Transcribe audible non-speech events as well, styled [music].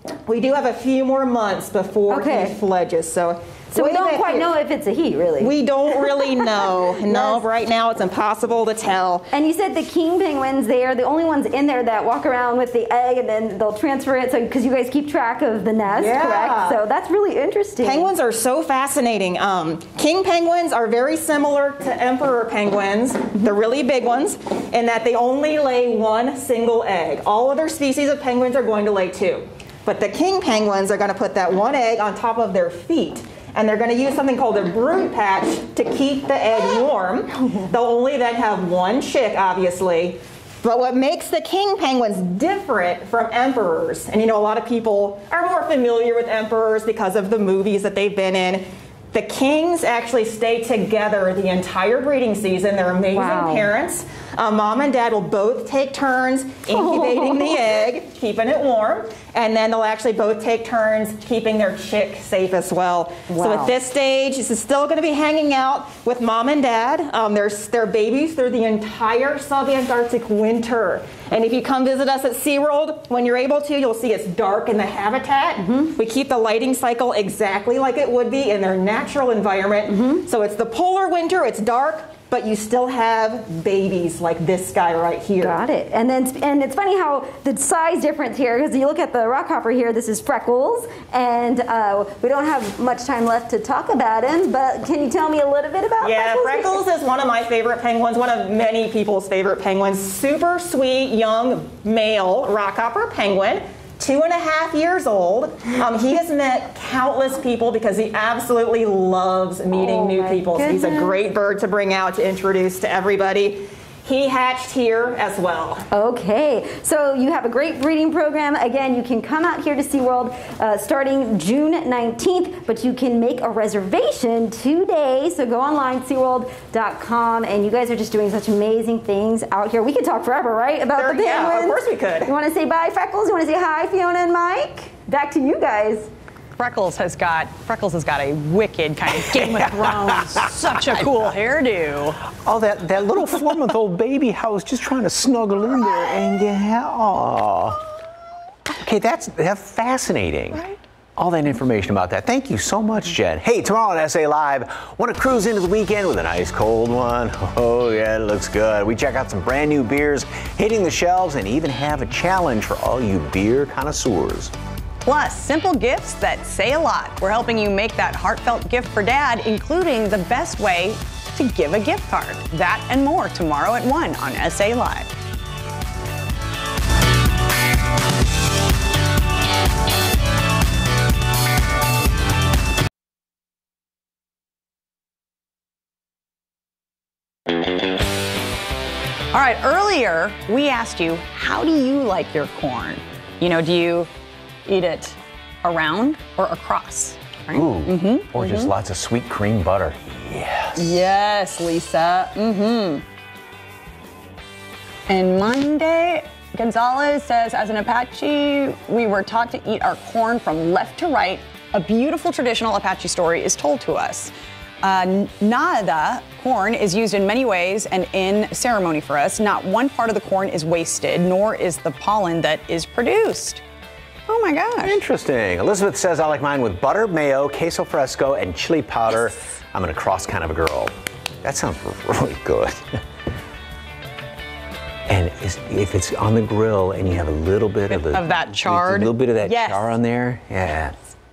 We do have a few more months before Okay. he fledges, so. So we don't quite know if it's a he, really. We don't really [laughs] know. No, Yes. right now it's impossible to tell. And you said the king penguins, they are the only ones in there that walk around with the egg and then they'll transfer it. So, because you guys keep track of the nest, Yeah. correct? So that's really interesting. Penguins are so fascinating. Um, king penguins are very similar to emperor penguins, the really big ones, in that they only lay one single egg. All other species of penguins are going to lay two. But the king penguins are going to put that one egg on top of their feet. And they're going to use something called a brood patch to keep the egg warm. [laughs] They'll only then have one chick, obviously. But what makes the king penguins different from emperors, and you know, a lot of people are more familiar with emperors because of the movies that they've been in. The kings actually stay together the entire breeding season. They're amazing Wow. parents. Uh, mom and dad will both take turns incubating the [laughs] egg, keeping it warm, and then they'll actually both take turns keeping their chick safe as well. So at this stage, this is still going to be hanging out with mom and dad. Um, they're, they're babies through the entire subantarctic winter. And if you come visit us at SeaWorld, when you're able to, you'll see it's dark in the habitat. Mm-hmm. We keep the lighting cycle exactly like it would be in their natural environment. Mm-hmm. So it's the polar winter, it's dark, but you still have babies like this guy right here. Got it. And then, and it's funny how the size difference here, because you look at the rockhopper here, this is Freckles, and uh, we don't have much time left to talk about him, but can you tell me a little bit about Yeah, Freckles? Freckles is one of my favorite penguins, one of many people's favorite penguins. Super sweet, young, male rockhopper penguin. Two and a half years old. Um, he has met countless people because he absolutely loves meeting Oh new people. So he's a great bird to bring out to introduce to everybody. He hatched here as well. Okay, so you have a great breeding program. Again, you can come out here to SeaWorld uh, starting June 19th, but you can make a reservation today. So go online, SeaWorld.com, and you guys are just doing such amazing things out here. We could talk forever, right? About the yeah, of course we could. You want to say bye, Freckles? You want to say hi, Fiona and Mike? Back to you guys. Freckles has got Freckles has got a wicked kind of Game of [laughs] Thrones, such a cool [laughs] hairdo. Oh, that, that little four month old baby, how was just trying to snuggle in there and get. Oh. Okay, that's, that's fascinating. All that information about that. Thank you so much, Jen. Hey, tomorrow on SA Live, want to cruise into the weekend with a nice cold one? [laughs] Oh, yeah, it looks good. We check out some brand new beers hitting the shelves and even have a challenge for all you beer connoisseurs. Plus, simple gifts that say a lot. We're helping you make that heartfelt gift for dad, including the best way to give a gift card. That and more tomorrow at 1 on SA Live. All right, earlier we asked you, how do you like your corn? You know, do you eat it around or across? Right? Ooh, Mhm, or just mhm. lots of sweet cream butter. Yes. Yes, Lisa. Mm-hmm. And Monday, Gonzalez says, as an Apache, we were taught to eat our corn from left to right. A beautiful traditional Apache story is told to us. Uh, nada corn is used in many ways and in ceremony for us. Not one part of the corn is wasted, nor is the pollen that is produced. Oh my gosh. Interesting. Elizabeth says I like mine with butter, mayo, queso fresco, and chili powder. I'm a cross kind of a girl. That sounds really good. and is- if it's on the grill and you have a little bit of the Of that charred? a little bit of that Yes. char on there, yeah.